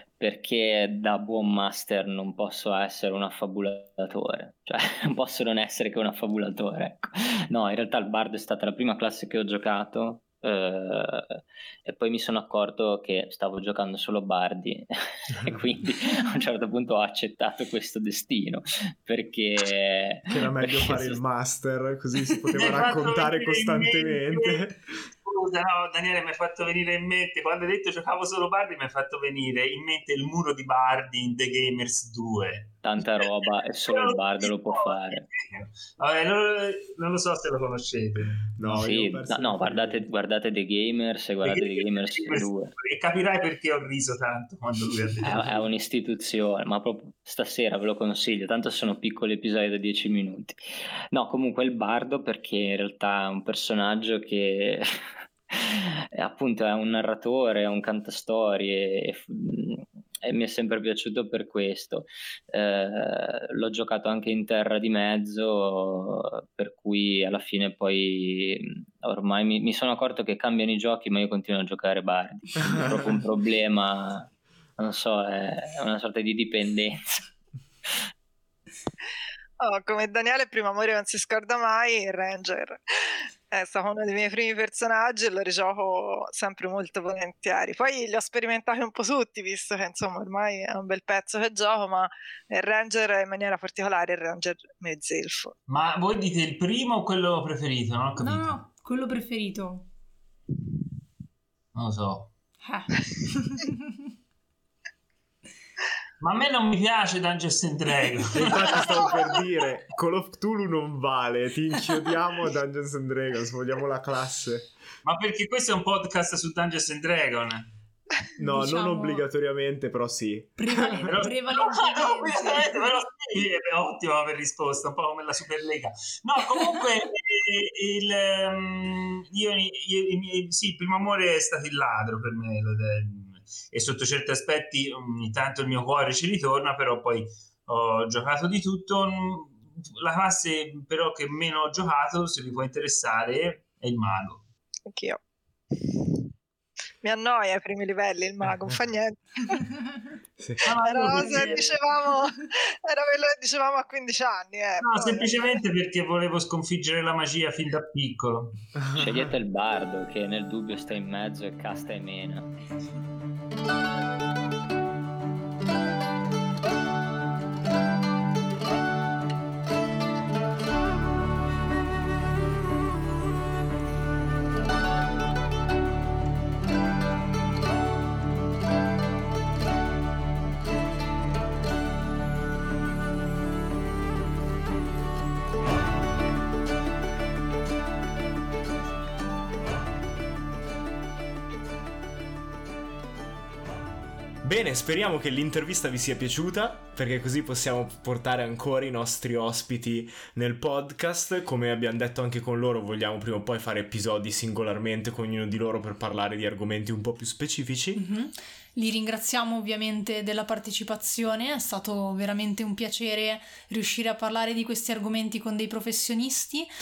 perché da buon master non posso essere un affabulatore, cioè non posso non essere che un affabulatore. Ecco. No, in realtà il bardo è stata la prima classe che ho giocato eh, e poi mi sono accorto che stavo giocando solo bardi e quindi a un certo punto ho accettato questo destino perché... Che era meglio perché fare il master, così si poteva raccontare costantemente scusa, no, Daniele, mi hai fatto venire in mente, quando hai detto giocavo solo Bardi, mi hai fatto venire in mente il muro di Bardi in The Gamers 2. Tanta roba e solo il Bardo lo può fare. Vabbè, non, non, lo so se lo conoscete. No, sì, no, no guardate, guardate, The Gamers e guardate The, The Gamers, Gamers 2. E capirai perché ho riso tanto quando lui ha detto. È, è un'istituzione, ma proprio stasera ve lo consiglio, tanto sono piccoli episodi da 10 minuti. No, comunque il Bardo perché in realtà è un personaggio che appunto è un narratore, è un cantastorie e, e mi è sempre piaciuto per questo. Eh, l'ho giocato anche in terra di mezzo, per cui alla fine poi ormai mi, mi sono accorto che cambiano i giochi, ma io continuo a giocare Bardi. È proprio un problema, non so, è una sorta di dipendenza. Oh, come Daniele, primo amore non si scorda mai, il Ranger è stato uno dei miei primi personaggi e lo rigioco sempre molto volentieri. Poi li ho sperimentati un po' tutti, visto che insomma ormai è un bel pezzo che gioco, ma il Ranger in maniera particolare il Ranger mezzelfo. Ma voi dite il primo o quello preferito? Non ho capito. No, no, quello preferito. Non lo so. Eh. Ma a me non mi piace Dungeons and Dragons. Infatti stavo per dire, Call of Cthulhu non vale, ti inchiodiamo a Dungeons and Dragons, vogliamo la classe. Ma perché questo è un podcast su Dungeons and Dragons? No, diciamo... non obbligatoriamente, però sì. Prevale- però, prevalentemente. però sì, è ottimo aver risposto, un po' come la Superlega. No, comunque, eh, il, um, io, io, io, sì, il primo amore è stato il ladro per me, lo, e sotto certi aspetti ogni tanto il mio cuore ci ritorna, però poi ho giocato di tutto. La classe però che meno ho giocato, se vi può interessare, è il mago. Anch'io. Mi annoia ai primi livelli il mago, non fa niente. Sì. Era, perché... dicevamo, era quello che dicevamo a 15 anni. Eh, no, semplicemente perché volevo sconfiggere la magia fin da piccolo. Scegliete il bardo che nel dubbio sta in mezzo e casta e mena. Música Bene, speriamo che l'intervista vi sia piaciuta, perché così possiamo portare ancora i nostri ospiti nel podcast. Come abbiamo detto anche con loro, vogliamo prima o poi fare episodi singolarmente con ognuno di loro per parlare di argomenti un po' più specifici. Mm-hmm. Li ringraziamo ovviamente della partecipazione, è stato veramente un piacere riuscire a parlare di questi argomenti con dei professionisti